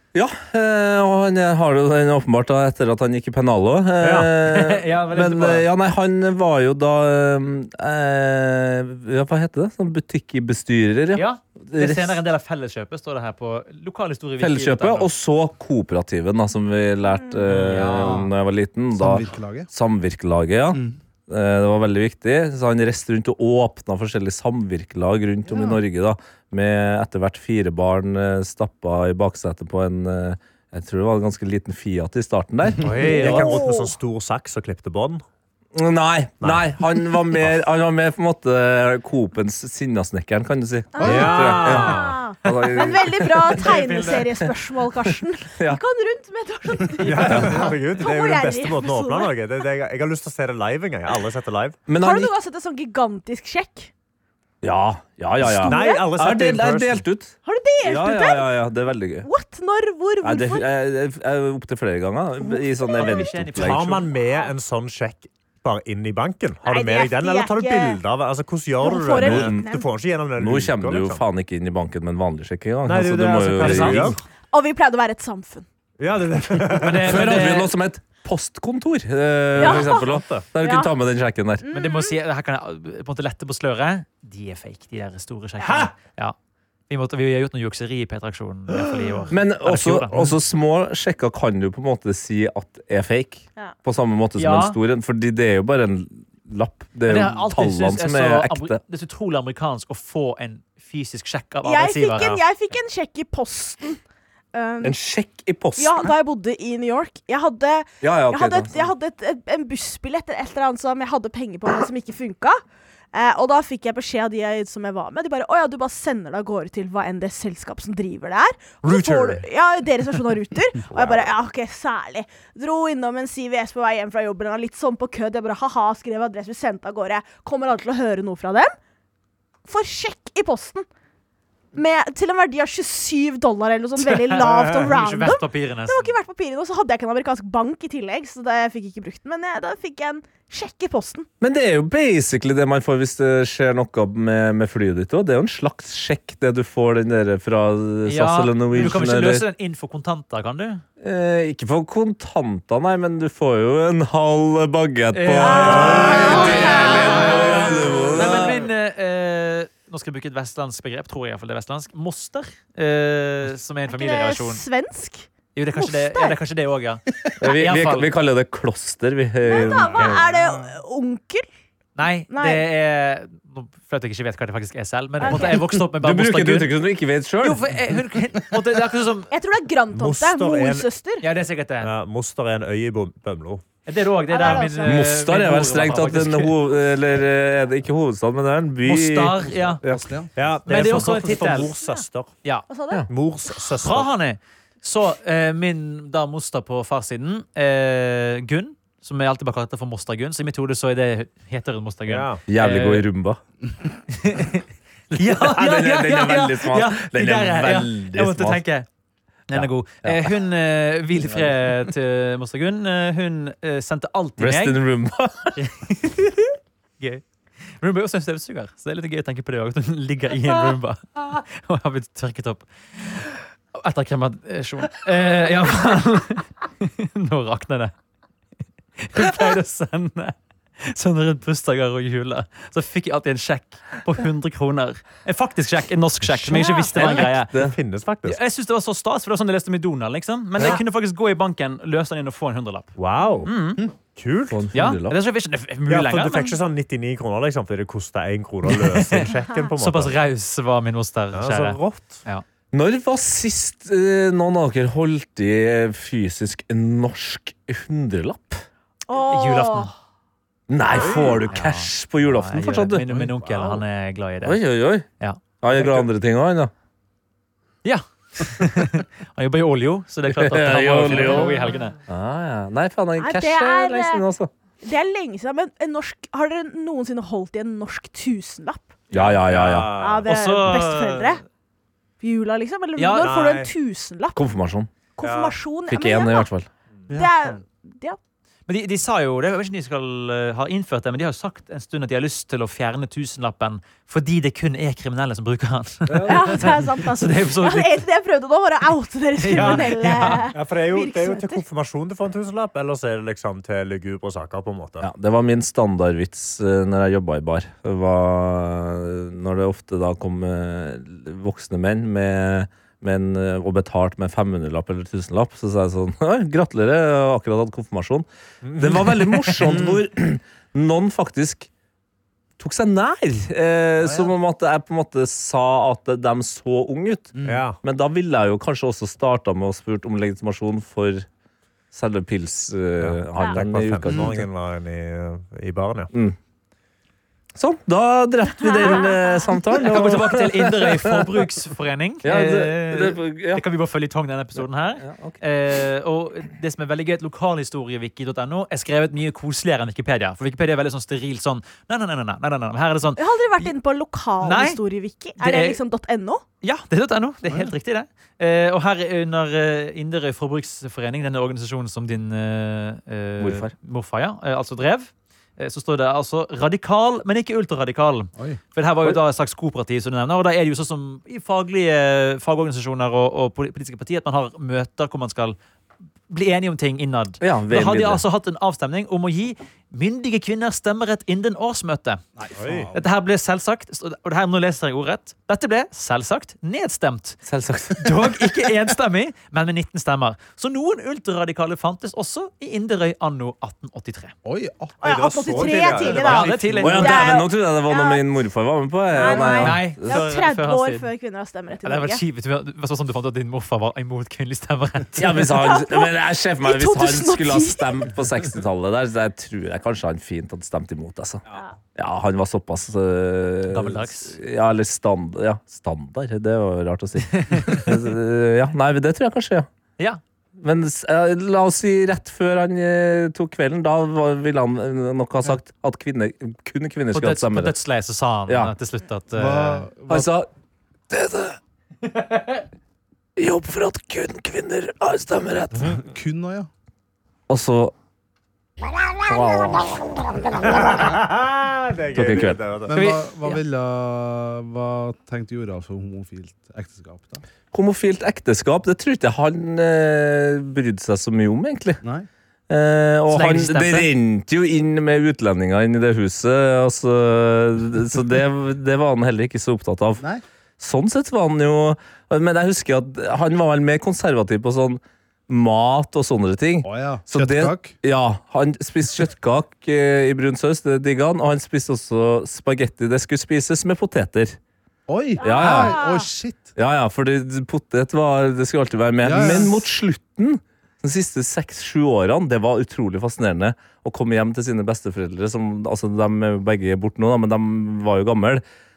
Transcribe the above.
Ja, eh, og han eh, har jo den åpenbart da, etter at han gikk i Penalo. eh, Ja, vel Men etterpå. eh, ja, nei, han var jo da eh, ja, Hva heter det? Sånn butikkbestyrer, ja. Ja, det er Rest- senere en del av felleskjøpet, står det her på lokalhistorie. Felleskjøpet, og så kooperativen, da, som vi lærte Mm, eh, Ja. da jeg var liten. Sånn Da, Samvirkelaget. samvirkelaget, ja. Mm. Eh, Det var veldig viktig. Så han reiste rundt og åpna forskjellige samvirkelag rundt om i Ja. Norge, da. Med etter hvert fire barn eh, stappa i baksetet på en eh, Jeg tror det var en ganske liten Fiat i starten der. Jeg gikk han rundt med sånn stor saks og klippte bånd. Nei, nei, han var mer, han var mer på en måte Coopens sinnasnekkeren, kan du si. Ah. Ja. Men Altså, veldig bra tegneseriespørsmål, Karsten. Vi Ja. kan rundt med et sånt Ja, herregud, det er jo den beste måten å åpne noe. Episode. Det, det, jeg, jeg har lyst til å se det live en gang. Jeg har aldri sett det live. Men Har han du noen gikk gang sett en sånn gigantisk sjekk? Ja, ja, ja. ja. Nei, jeg har aldri Jeg har sett det delt, in jeg har person. delt ut. Har du delt Ja, ut ja, den? ja, ja, det er veldig gøy. What? Når? Hvor? Nei, det, Hvorfor? jeg, jeg, jeg, Opptil flere ganger. I sånne Tar eventopplegg. man med en sånn sjekk bare inn i banken? Har Nei, du med det deg den, er eller tar du ikke- bilde av det? Altså, hvordan gjør Du du får det? en- Du får den ikke gjennom den Nå luka, kommer du jo liksom. faen ikke inn i banken med en vanlig sjekk engang. Nei, det er Altså, jo du det, må altså, jo hva er det som ringe. gjør? Og vi pleide å være et samfunn. Ja, det, det. Men det, Før men hadde vi jo noe det, som het postkontor, eh, Ja. for eksempel. også, Der vi Ja. kunne ta med den sjekken der. men det må si, her kan jeg på en måte lette på sløret. De er fake, de der store sjekkene. Ja. Vi, måtte, vi har gjort noe jukseri i P3-aksjonen i hvert fall i år. Men også, fjor, da. også små sjekker kan du på en måte si at er fake. Ja. På samme måte som Ja. en stor en, fordi det er jo bare en lapp. Det er Men jo jeg har alltid tallene syntes som er er så ameri- ekte. Det er så utrolig amerikansk å få en fysisk sjekk av Jeg fikk, en, arbeidsgivere. jeg fikk en sjekk i posten. Um, Mm. En sjekk i posten? ja, da jeg bodde i New York. Jeg hadde, Ja, ja, ok, jeg hadde, da. et, jeg hadde et, et, en bussbillett eller et eller annet som jeg hadde penger på, men som ikke funka. Eh, og da fikk jeg beskjed av de jeg, som jeg var med. De bare 'Å ja, du bare sender det av gårde til hva enn det selskap som driver det er'. Og så får Ruter. Du, ja, deres versjon av Ruter. Og jeg bare 'Ja, OK, særlig'. Dro innom en CVS på vei hjem fra jobben. og Litt sånn på kødd. Jeg bare 'Ha-ha', skrev adresse, sendte av gårde. Kommer aldri til å høre noe fra dem. For sjekk i posten! Med, til en verdi av 27 dollar eller noe sånt veldig lavt og Det har ikke random. vært papirene. Det var ikke verdt papiret, og så hadde jeg ikke en amerikansk bank i tillegg. Så da jeg fikk ikke brukt den, men eh, da fikk jeg en sjekk i posten. Men det er jo basically det man får hvis det skjer noe med, med flyet ditt òg. Det er jo en slags sjekk, det du får den der fra SAS Ja, eller men du Norwegian. kan vel ikke eller- løse den inn for kontanter, kan du? Eh, ikke for kontanter, nei, men du får jo en halv bagett på Nei, men min eh, eh, Nå skal jeg bruke et vestlandsbegrep, tror jeg i hvert fall det er vestlandsk. Moster, eh, som er en Det er familierelasjon. Eh, svensk. Jo, det er kanskje det òg, ja. Det er kanskje det også, ja. Eh, vi, i alle vi, fall. vi kaller det kloster. Vi, eh, Da, hva er det onkel? Nei, Nei. det er Nå føler jeg ikke vet hva det faktisk er selv, men på en Ok. måte, jeg vokste opp med Du bare bruker et mostergud. uttrykk som du ikke vet sjøl. Jo, for jeg, hun, hun, på en måte, det er akkurat som Jeg tror det er grandtomte. Moster er en- Morsøster. Ja, det er sikkert det. Ja, moster er en øy i Bom- Bømlo. Det er det òg. Det er der Ja, det er min det eh, Mostar min er mor vel var strengt tatt en faktisk- hov... Eller eh, er det ikke hovedstad, men det er en by Mostar, ja. Posten, ja. Ja, Men det er også en forkortelse for tittel. Mors søster. ja. Hva sa du? Mors Fra søster. han er. Så eh, min da moster på farssiden, eh, Gunn, som jeg alltid bare kalte for moster Gunn, så i mitt hode så er det heter hun moster Gunn. Ja. Jævlig eh, god i rumba. Ja, den er- den er veldig smal. Den er veldig Jeg måtte smal. tenke. Den Ja, er god. Eh, hun eh, Hvil i fred til moster Gunn. Eh, hun eh, sendte alltid Rest meg in rumba. Gøy. Roomba er også en støvsuger, så det er litt gøy å tenke på det også, At hun ligger i en roomba og har blitt tørket opp etter kremasjon. Eh, ja, Nå rakner det. Hun pleide å sende sånn rundt bursdager og juler. Så fikk jeg alltid en sjekk på 100 kroner. En faktisk sjekk, en norsk sjekk, som jeg ikke visste var en greie. Det finnes faktisk. Jeg synes det var så stas, for det var sånn jeg leste om i Donald. liksom Men jeg kunne faktisk gå i banken, løse den inn og få en hundrelapp. Wow. Hm. Kult. På en Ja, hundrelapp. det er ikke det er mulig Ja, for Mm. lenger. du fikk men ikke sånn 99 kroner liksom, fordi det kosta én krone å løse inn sjekken. på en sånn måte. Såpass raus var min moster. Ja, kjære. så rått. Når var sist eh, noen av dere holdt i eh, fysisk norsk hundrelapp? Åh. Julaften. Nei, får du cash på julaften Nei, jeg fortsatt, gjør du? det. Min, min onkel han er glad i Oi, det. oi, oi. Ja. Han er glad i andre ting òg, han, da. Han jobber i olje, så det er klart at han I må jo finne olje. på noe i helgene. Ah, ja. Nei, faen, han Nei, cash det er er- eh, lenge siden, altså. Det er lenge siden, men en norsk, har dere noensinne holdt i en norsk tusenlapp? Ja, ja, ja. ja. Ja, det er Også- besteforeldre. På Jula, liksom? Eller Ja, når får du nei. en tusenlapp? Konfirmasjon. Konfirmasjon? Fikk ja, én, men i ja, hvert fall. da. Det er, ja. Men de, de sa jo, det, Jeg vet ikke om de skal eh, ha innført det, men de har jo sagt en stund at de har lyst til å fjerne tusenlappen fordi det kun er kriminelle som bruker den. ja, det er sant. Altså. Så det er jo så Ja, det eneste jeg prøvde nå, var å oute deres kriminelle Ja, for det er, jo, det er jo til Virksomheter. konfirmasjon du får en tusenlapp, eller så er det liksom til lugubre saker. på en måte. Ja, det var min standardvits eh, når jeg jobba i bar. Det var eh, når det ofte da kom eh, voksne menn med, med en, eh, og betalt med 500-lapp eller 1000-lapp, så sa jeg sånn «Oi, Gratulerer, jeg har akkurat hatt konfirmasjon. Det var veldig morsomt hvor noen faktisk tok seg nær. Eh, Som om at jeg på en måte sa at de så unge ut. Mm. Ja. Men da ville jeg jo kanskje også starta med å spurt om legitimasjon for selve Tenk pilshandelen. i hva utgangspunktet. 15-åringen var inne i, i baren, ja. Sånn, da drepte vi den eh, samtalen. Jeg og- går tilbake til Inderøy forbruksforening. Ja, Eh, det, det, ja. Det kan vi bare følge i tong denne episoden her. Ja, ok. Eh, og det som er veldig gøy, at Lokalhistoriewiki.no er skrevet mye koseligere enn Wikipedia. For Wikipedia er veldig sånn steril sånn Nei, nei, nei. nei, nei, nei, nei. Her er det sånn Jeg har aldri vært inne på lokalhistoriewiki. det Er det er- liksom .no? Ja, det er .no. Det er helt riktig, det. Eh, og her under eh, Inderøy Forbruksforening, denne organisasjonen som din eh, eh, Morfar. ja, eh, altså drev, eh, så står det altså radikal, men ikke ultraradikal. Oi. For det her var jo da et slags kooperativ, som eh, du nevner. Og da er det jo sånn som i faglige fagorganisasjoner og, og poli- politiske partier at man har møter hvor man skal bli enige om ting innad. Ja, Da vel hadde jeg videre. altså hatt en avstemning om å gi myndige kvinner stemmerett innen årsmøtet. Dette her ble selvsagt, og det her nå leser jeg ordrett, dette ble selvsagt nedstemt. Selvsagt. Dog ikke enstemmig, men med 19 stemmer. Så noen ultraradikale fantes også i Inderøy anno 1883. Oi, ah. at- Å, ja, det var så 1883 tidlig, er ja. tidlig, Ja, da. det er tidlig. Å ja, Det er dæven, jo- nå trodde jeg det var noe Ja. min morfar var med på. Ja, Nei, nei. ja. Nei, Det er før- 30 før hans år tid. før kvinner har stemmerett i Ja, det var Norge. kjipt. Det var sånn som du fant ut at din morfar var imot kvinnelig stemmerett. Ja, hvis han, men jeg ser for meg I Hvis han 2010. skulle ha stemt på 60-tallet, der, så jeg tror jeg kanskje han fint hadde stemt imot. Altså. Ja, Han var såpass øh, Gammeldags. Ja, eller stand, ja, standard. Det var jo rart å si. ja, nei, men det tror jeg kanskje, ja. Ja. Men s- eh, la oss si rett før han eh, tok kvelden, da var- ville han eh, nok ha sagt at kvinner, kun kvinner På, skulle hatt døds, på stemmerett. dødsleiet så sa han Ja. eh, til slutt at eh, hva, hva, Han sa Dette Jobb for at kun kvinner har stemmerett. Mhm. kun nå, ja. Og så Det er Tok en gøy. kveld. Det var det. Men vi- hva, hva ville Hva tenkte Joralf for homofilt ekteskap, da? Homofilt ekteskap, det tror ikke jeg han eh, brydde seg så mye om, egentlig. Nei? Eh, Så og lenge han, de stemte. det rente jo inn med utlendinger inn i det huset, altså, så det, det var han heller ikke så opptatt av. Nei? Sånn sett var han jo Men jeg husker at han var vel mer konservativ på sånn mat og sånne ting. Å ja. Så det- Kjøttkake? Ja, han spiste kjøttkake eh, i brun saus, det digga han. Og han spiste også spagetti. Det skulle spises med poteter. Oi! Ja, ja. Nei, Å, shit! Ja, ja, for det, potet var, det skulle alltid være med. Ja, ja. Men mot slutten, de siste seks-sju årene, det var utrolig fascinerende å komme hjem til sine besteforeldre. Som, altså, de er jo begge borte nå, da, men de var jo gamle.